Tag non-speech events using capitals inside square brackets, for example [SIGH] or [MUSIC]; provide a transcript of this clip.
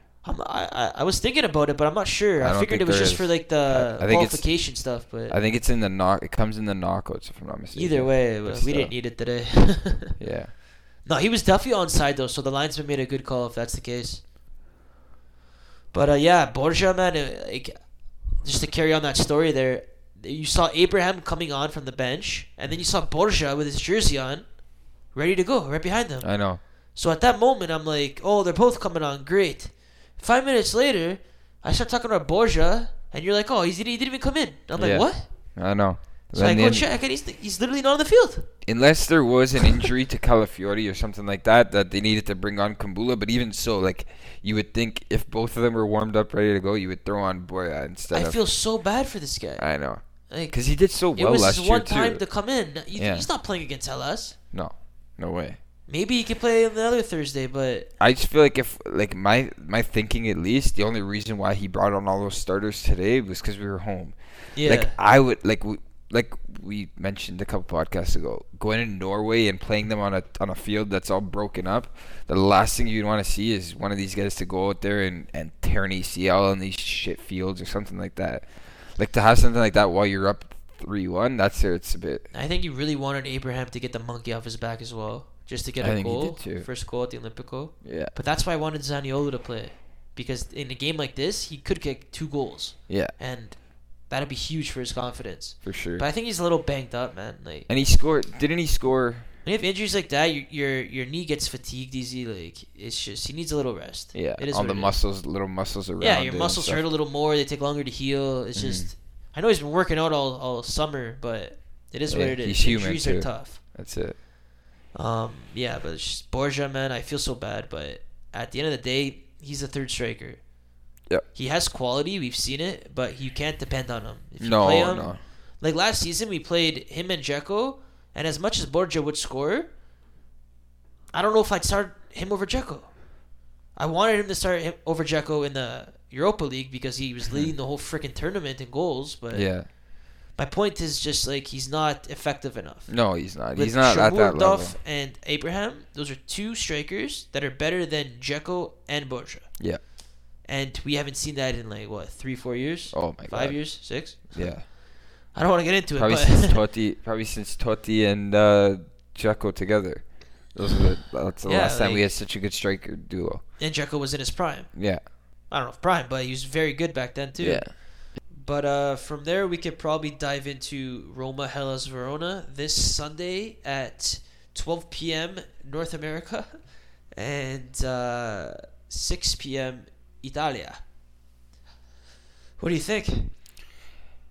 I'm, I, I I was thinking about it, but I'm not sure. I I, don't figured think it was there just is. for like the I- I think it's- qualification stuff, but I think it's in the knock. It comes in the knockouts, if I'm not mistaken. either way, But we still. didn't need it today. [LAUGHS] Yeah. No, he was definitely on side though, so the linesman made a good call if that's the case. But uh, yeah, Borja man, uh, like, just to carry on that story there, you saw Abraham coming on from the bench, and then you saw Borja with his jersey on, ready to go right behind them. I know. So at that moment, I'm like, oh, they're both coming on, great. Five minutes later, I start talking about Borja, and you're like, oh, he's, he didn't even come in. I'm like, Yeah. what? I know. So I Then go in- check, and he's, he's literally not on the field. unless there was an injury to Calafiori or something like that, that they needed to bring on Kambula. But even so, like you would think if both of them were warmed up, ready to go, you would throw on Boya instead I of. feel so bad for this guy. I know, Like, because he did so It well was last his year one too. time to come in. You- Yeah. He's not playing against LS. no, no way. Maybe he could play on the other Thursday, but I just feel like if like my my thinking at least the only reason why he brought on all those starters today was because we were home. yeah, Like I would like we, like we mentioned a couple podcasts ago, going to Norway and playing them on a on a field that's all broken up. The last thing you'd want to see is one of these guys to go out there and and tear an ACL on these shit fields or something like that. Like to have something like that while you're up three one, that's where it's a bit. I think he really wanted Abraham to get the monkey off his back as well, just to get I a think he goal, did too. first goal at the Olympico. Yeah, But that's why I wanted Zaniolo to play, because in a game like this, he could get two goals, yeah, and that'd be huge for his confidence. for sure. But I think he's a little banged up, man. Like And he scored. Didn't he score? when you have injuries like that, your your, your knee gets fatigued easy. Like it's just he needs a little rest. Yeah, it is on what the it is. muscles, little muscles around. Yeah, it your and muscles stuff. hurt a little more. They take longer to heal. It's Mhm. just I know he's been working out all, all summer, but it is what Yeah, it is. he's human, Injuries too. are tough. That's it. Um, yeah, but it's just Borgia, man, I feel so bad. But at the end of the day, he's a third striker. Yep. He has quality. We've seen it, but you can't depend on him. If you No, play him, no. like last season, we played him and Jekko, and as much as Borgia would score, I don't know if I'd start him over Jekko. I wanted him to start him over Jekko in the Europa League because he was leading the whole freaking tournament in goals. But Yeah, my point is just like he's not effective enough. no, he's not. With He's not at that Shomurdov level. and Abraham, those are two strikers that are better than Jekko and Borgia. Yeah. And we haven't seen that in like what three, four years, Oh my five god. years, six. [LAUGHS] Yeah, I don't want to get into probably it. [LAUGHS] since but Totti, probably since Totti and uh, Jacko together. Those were the, that's the Yeah, last time like- we had such a good striker duo. and Jekko was in his prime. Yeah, I don't know if prime, but he was very good back then too. yeah, But uh, from there, we could probably dive into Roma Hellas Verona this Sunday at 12 p.m. North America [LAUGHS] and uh, 6 p.m. Italia. What do you think?